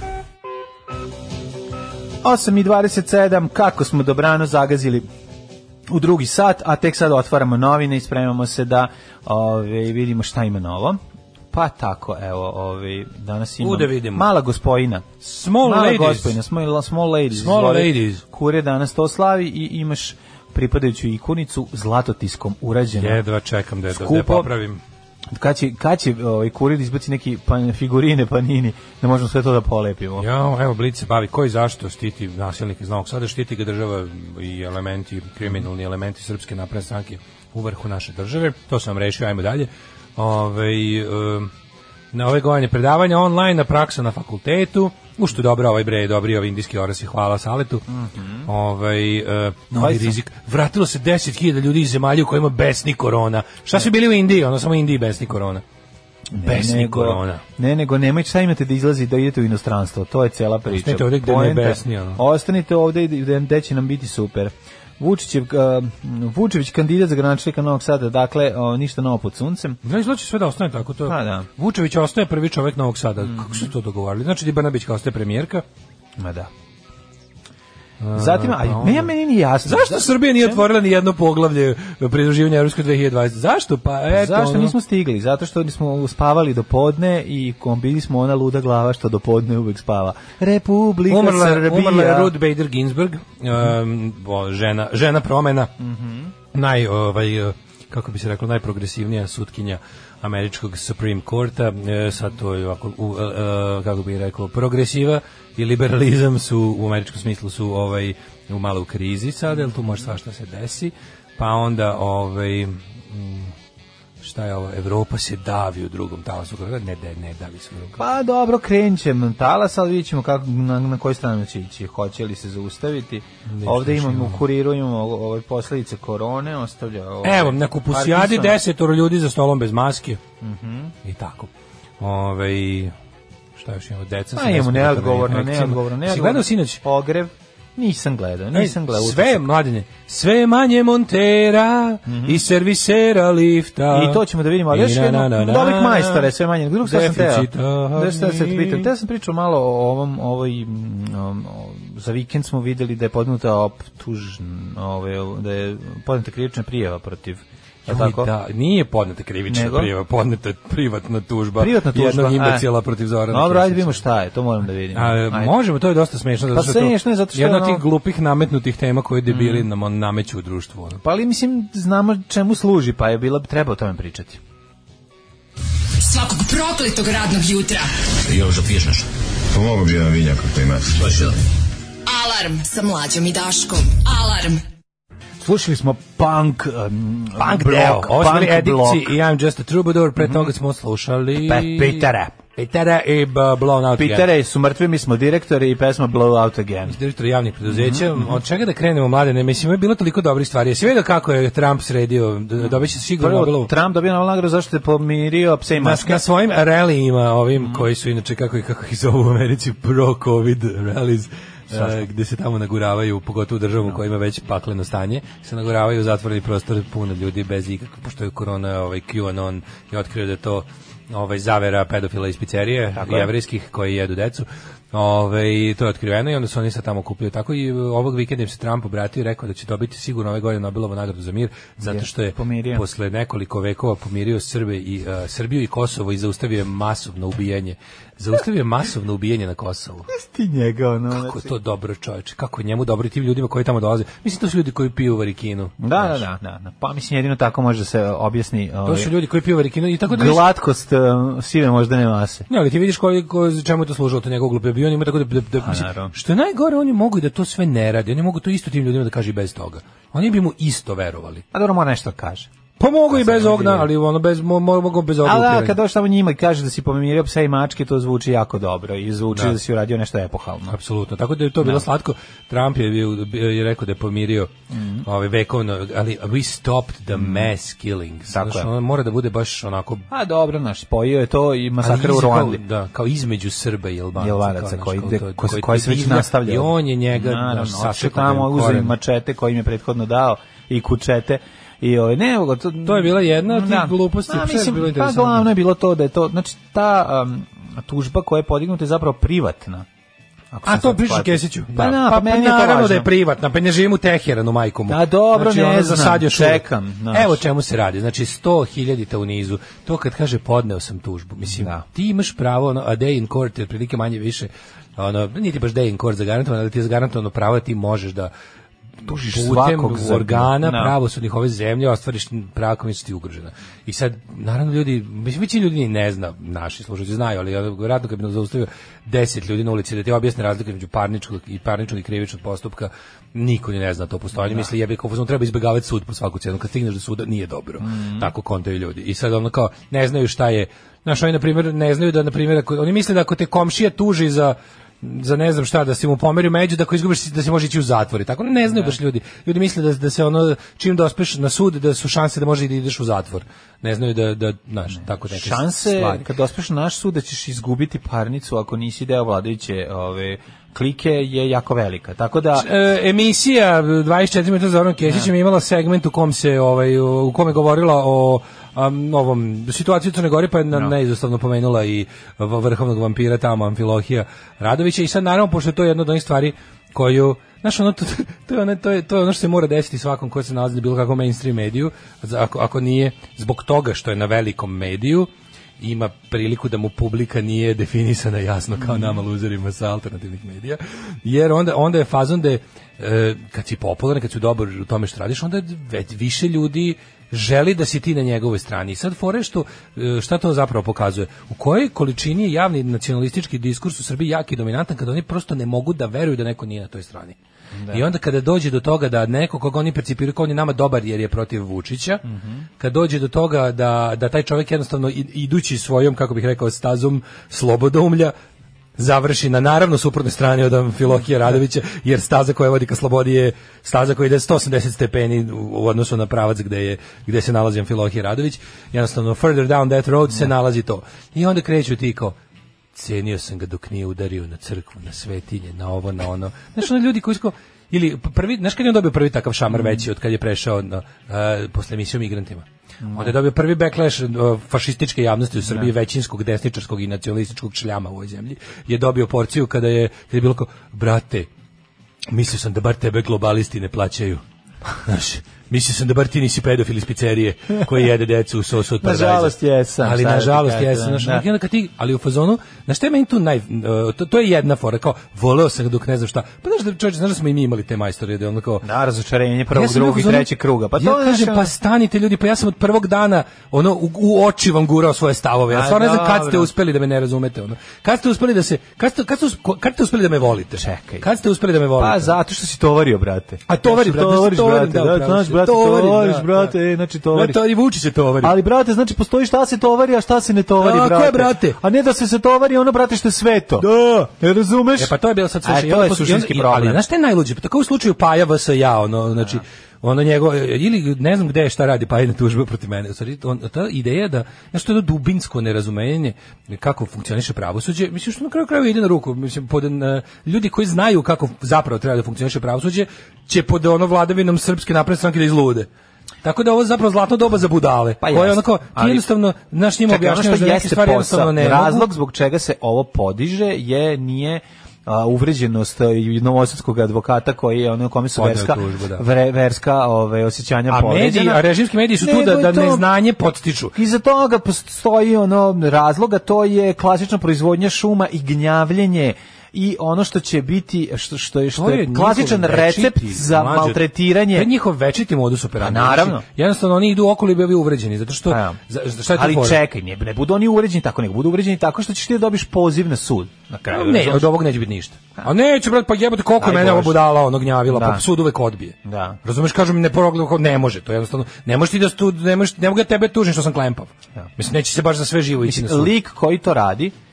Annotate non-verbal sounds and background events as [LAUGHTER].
8.27, kako smo dobrano zagazili u drugi sat, a tek sad otvaramo novine i spremamo se da ove, vidimo šta ima novo. Pa tako, evo, ove, danas imam... U, da vidimo. Mala gospojina. Small Mala ladies. gospojina, small, small ladies. Small izvoli. ladies. Kure danas to slavi i imaš pripadajuću ikonicu zlatotiskom urađenu. Jedva čekam da je da Skupo. je popravim. Kad će, kad će ovaj, kurir izbaci neki pan, figurine panini da možemo sve to da polepimo? Ja, evo Blic se bavi koji zašto štiti nasilnik iz Novog Sada, štiti ga država i elementi, kriminalni elementi srpske napredne stranke u vrhu naše države. To sam vam rešio, ajmo dalje. Ove, na ove govanje predavanja online, na praksa na fakultetu, u što je dobra ovaj bre, dobri ovi indijski orasi, hvala Saletu. Mm novi Ovaj sam- rizik. Vratilo se 10.000 ljudi iz zemalja u kojima besni korona. Šta su bili u Indiji? Ono samo u Indiji besni korona. Besni korona. Ne, nego nemoj šta imate da izlazi da idete u inostranstvo. To je cela priča. Ostanite ovde gde ne Poenta- besni, ono. Ostanite ovde i gde, gde će nam biti super. Vučićev, uh, Vučević kandidat za gradonačelnika Novog Sada, dakle, o, ništa novo pod suncem. Da izlači sve da ostane tako to. Pa da. Vučević ostaje prvi čovjek Novog Sada. Kako su to dogovarali? Znači Dibanabić kao ostaje premijerka. Ma da. Zatim, a, pa meni- meni nije jasno. Zašto Srbija nije otvorila ni jedno poglavlje pridruživanja Evropskoj 2020? Zašto? Pa eto. Zašto ono. nismo stigli? Zato što smo spavali do podne i kombili smo ona luda glava što do podne uvek spava. Republika umrla, Srbija. umrla je Ruth Bader Ginsburg, um, bo- žena, žena promena, naj, ovaj, eh, kako bi se reklo, najprogresivnija sutkinja američkog Supreme Courta, Eh, sad to je ovako, u, eh, eh, kako bi rekao, progresiva i liberalizam su, u američkom smislu su ovaj, u malo u krizi sad, jer tu može svašta se desi, pa onda ovaj, mm, šta je ovo, Evropa se davi u drugom talasu, ne, ne, ne davi se u drugom Pa dobro, krenćem talas, ali vidjet ćemo kako, na, na koju stranu će ići, hoće li se zaustaviti. Ovde imamo, u kuriru imamo ovaj, posledice korone, ostavlja... Ovaj, Evo, na kupusijadi Parkinsona. desetoro ljudi za stolom bez maske. Mhm. I tako. Ove, šta još imamo, deca Pa imamo neodgovorno, neodgovorno, ne Si neodgovorno. gledao sinoć? Ogrev? Nisam gledao, Ej, nisam gledao. sve je mladine, sve je manje montera i servisera lifta. Mhm. I to ćemo da vidimo, ali još jedno, dobrih majstora je sve manje. Drug što sam teo, da što se pitam, teo sam pričao malo o ovom, ovoj, mm, um, o- za vikend smo videli da je podnuta optužn, ovaj, da je podnuta krivična prijava protiv, je li tako? Da, nije podneta krivična Nego? prijava, podneta je privatna tužba. Privatna tužba. Jednog e. imbecila protiv Zorana. Dobro, ajde Kesića. vidimo šta je, to moram da vidim. A, Ajde. možemo, to je dosta smešno. zato Pa što sve to smešno je zato što je Jedna od ono- Mm. tih glupih nametnutih tema koje debili nam on nameću u društvu. ono. Pa ali mislim znamo čemu služi, pa je bila treba o tome pričati. Svakog prokletog radnog jutra. Još da piješ nešto? Pa Pomogu bi jedan vinjak ako imate. Pa što? Alarm sa Mlađom i Daškom. Alarm. Slušali smo punk um, Punk blok, deo. Ovo su bili punk blok. Mhm. Pa, Edikci i I'm just a troubadour. Pre toga smo slušali... Pe- Pitera. Pitera i b- Blown Out Again. Pitere su mrtvi, mi smo direktori i pesma Blow Out Again. direktor javnih preduzeća, Mhm, od čega da krenemo mlade, ne mislim, je bilo toliko dobrih stvari. Jesi vidio kako je Trump sredio, D- dobit će sigurno Mhm. Prvo, Nobelovu. Trump dobio novu nagradu zašto je pomirio pse i Na, maske. na svojim relijima, ovim koji su inače, kako, ih- kako ih zovu u Americi, pro-covid rallies, e, gde se tamo naguravaju, pogotovo u državu koja ima već pakleno stanje, se naguravaju u zatvoreni prostor puno ljudi bez ikakve, pošto je korona, ovaj, QAnon je otkrio da je to ovaj, zavera pedofila iz pizzerije, jevrijskih koji jedu decu, Ove, to je otkriveno i onda su oni sad tamo kupili. Tako i e, ovog vikenda im se Trump obratio i rekao da će dobiti sigurno ove godine Nobelovu nagradu za mir, zato što je pomirio. posle nekoliko vekova pomirio Srbe i, e, Srbiju i Kosovo i zaustavio je masovno ubijanje. Zaustavio je masovno ubijanje na Kosovu. Ti njega, ono, Kako znači- je to dobro, čoveče? Kako je njemu dobro i tim ljudima koji tamo dolaze? Mislim, to su ljudi koji piju varikinu. Da, da, da, da, da. Pa mislim jedino tako može da se objasni To ovaj, su ljudi koji piju varikinu i tako da... vidiš- glatkost e, sive moždane mase. Ne, ali ti vidiš koliko za čemu je to služilo to njegovo glupe bio, on ima tako da, da, da A, mislim, Pa, naravno. što je najgore, oni mogu i da to sve ne radi, oni mogu to isto tim ljudima da kaže i bez toga. Oni bi mu isto verovali. A dobro, mora nešto da kaže. Pa mogu i bez ne ognja, vidi. ali ono bez mo, mo- mogu bez ognja. A da, utiranja. kad dođe tamo njima i kaže da si pomirio psa i mačke, to zvuči jako dobro i zvuči da, si uradio nešto epohalno. Apsolutno. Tako da je to bilo slatko. Trump je, bio, bio- je rekao da je pomirio Mhm. ovaj vekovno, ali we stopped the mass killing. Tako Znaš, je. ono mora da bude baš onako A Pa dobro, naš, spojio je to i Ali masakra iza u kao- Ruandi. Da, kao između Srba i Albanaca. Jelvanaca Pa, znači, kao, znaš, koji kao ide- to je- ko- koji- koji se već divlja nastavlja. I on je njega Naravno, naš, otišao sasekao tamo, njem uzeli koren. mačete koji im je prethodno dao i kučete. I ovaj ne, nego to, To je bila jedna od tih gluposti, A, sve je bilo mislim, pa interesantno. glavno je bilo to da je to, znači ta um, tužba koja je podignuta je zapravo privatna. Ako A sam to sad piše shvatio. Kesiću. Pa, na, pa, meni je to naravno da važno. je privatna, pa ne živim u Teheranu, Znači, majkom. Da, dobro, ne ono, znam, čekam, znaš. Evo čemu se radi. Znači, sto hiljadita u nizu. To kad kaže podneo sam tužbu. Mislim, Da. ti imaš pravo, ono, a day in court je prilike manje više, ono, niti baš day in court zagarantovano, ali ti je zagarantovano pravo, da ti možeš da Tužiš putem svakog za- organa Da. pravosudnih ove zemlje ostvariš prava koja su ti ugrožena. I sad, naravno, ljudi, mislim, većina ljudi ni ne zna, naši slušalci znaju, ali ja, vjerojatno kad bi nas zaustavio deset ljudi na ulici da ti objasne razlike između parničkog i parničnog i krivičnog postupka, niko ni ne zna to postojanje. Misli, jebe, kao fazon, treba izbegavati sud po svaku cenu. Kad stigneš do suda, nije dobro. Tako kontaju ljudi. I sad ono kao, ne znaju šta je, znaš, oni, na primjer, ne znaju da, na primjer, ako, oni misle da ako te komšija tuži za za ne znam šta da se mu pomerio među da ako izgubiš da se može ići u zatvor i tako ne znaju baš ljudi ljudi misle da da se ono čim dospeš na sud da su šanse da može i da ideš u zatvor ne znaju da da znaš tako neke šanse stvari. kad dospeš na naš sud da ćeš izgubiti parnicu ako nisi deo vladajuće ove klike je jako velika. Tako da E, emisija 24 minuta za Zoran Kesićem je imala segment u kom se ovaj u kome je govorila o um, ovom situaciji u Crnoj Gori pa je na, neizostavno pomenula i v- vrhovnog vampira tamo Amfilohija Radovića i sad naravno pošto je to jedna od onih stvari koju Znaš, ono, to, to, je ono, to, je, to je ono što se mora desiti svakom ko se nalazi na bilo kakvom mainstream mediju, za- ako, ako nije zbog toga što je na velikom mediju, ima priliku da mu publika nije definisana jasno kao nama luzerima sa alternativnih medija, jer onda, onda je fazon da je, e, kad si popularan, kad si dobar u tome što radiš, onda već više ljudi želi da si ti na njegovoj strani. I sad fore što, e, šta to zapravo pokazuje? U kojoj količini je javni nacionalistički diskurs u Srbiji jak i dominantan kada oni prosto ne mogu da veruju da neko nije na toj strani. I onda kada dođe do toga da neko koga oni percipiraju kao on je nama dobar jer je protiv Vučića, kad dođe do toga da, da taj čovjek jednostavno i- idući svojom, kako bih rekao, stazom slobodoumlja, završi na naravno suprotnoj strani od Amfilohija Radovića, jer staza koja vodi ka slobodi je staza koja ide 180 stepeni u- u odnosu na pravac gde, je, gde se nalazi Amfilohije Radović. Jednostavno, further down that road se nalazi to. I onda kreću ti kao, cenio sam ga dok nije udario na crkvu, na svetinje, na ovo, na ono. Znaš, ono ljudi koji su kao- ili p- prvi, znaš kad je on dobio prvi takav šamar Mm. veći od kad je prešao na, e, posle emisije o migrantima? Mm. Onda je dobio prvi backlash e, fašističke javnosti u Srbiji, većinskog, desničarskog i nacionalističkog šljama u ovoj zemlji. Je dobio porciju kada je, kada je bilo kao, brate, mislio sam da bar tebe globalisti ne [LAUGHS] plaćaju. Znaš, mislio sam da bar ti nisi pedofil iz pizzerije koji jede decu u sosu od paradajza. [LAUGHS] Nažalost jesam, Ali šta da ti nažalost kažem, jesam. Znaš, ono, da. i onda kad ti, ali u fazonu, znaš šta je meni tu naj, e, to, to je jedna fora, kao, voleo sam ga dok ne znam šta. Pa znaš da čovječe, znaš da smo i mi imali te majstore, da je ono kao, da razočarenje prvog, sam bio drugog u i fazonu, trećeg kruga. Pa to ja je, kažem, znaš, pa stanite ljudi, pa ja sam od prvog dana ono u, u oči vam gurao svoje stavove. Ja A, stvarno ne znam kad dobro. ste uspeli da me ne razumete ono. Kad ste uspeli da se kad ste kad ste, us- kad ste uspeli da me volite? Čekaj. Kad ste uspeli da me volite? Pa zato što si tovario, brate. A tovari, Znači, brate, tovariš, tovarim, brate. da, Da, upravo znaš, si, brate, tovarim, tovariš, da, brate, da. e, znači tovariš. i Vučić se tovari. Ali brate, znači postoji šta se tovari, a šta se ne tovari, Tako je, brate. brate. A ne da se se tovari ono, brate, što je sveto. Da. Ne razumeš? E pa to je bilo sad A slušaj. i to onda je posle- suštinski i onda- i- Ali problem. znaš šta je najluđe? Pa tako u slučaju Paja vs ja, ono znači ono njegov ili ne znam gde je šta radi Pajina tužba protiv mene. U stvari, on, ta ideja da nešto je to dubinsko nerazumenje kako funkcioniše pravosuđe, mislim što na kraju krajeva ide na ruku, mislim pod e, ljudi koji znaju kako zapravo treba da funkcioniše pravosuđe će pod ono vladavinom srpske napredne stranke da izlude. Tako da ovo je zapravo zlatno doba za budale. Pa koje jeste, onako, ti ali- jednostavno, znaš njima Čekaj, ono objašnjavaš da što neke jeste stvari posao, jednostavno ne mogu. razlog zbog čega se ovo podiže je nije a, uvređenost a, i novosadskog advokata koji je ono kome su Podneo verska, tužbu, da. vre- verska ove, osjećanja A mediji, povređena. a režimski mediji su tu Nego da, je da to- neznanje podstiču. Iza toga postoji ono razloga, to je klasična proizvodnja šuma i gnjavljenje i ono što će biti što što je što To je njihov klasičan večiti, recept za mlađe, maltretiranje. To je njihov večiti modus operandi. Pa naravno. Znači, jednostavno oni idu okolo i bi uvređeni, zato što... Pa ja. za, za- šta je tu ali fora? čekaj, ne, ne budu oni uređeni tako, nego budu uređeni tako što ćeš ti da dobiš poziv na sud. Na kraju, Ne, razumeš? od ovog neće biti ništa. A neće, brate, pa jebote, koliko je Aj, mene ova Bože. budala ono gnjavila, Da. pa sud uvek odbije. Da. Razumeš, kažem, ne progledam, ne može, to jednostavno, ne možeš ti da stud, ne možeš, ne mogu ja tebe tužim što sam klempav. Mislim, neće se baš za sve živo ići na sud. lik koji to radi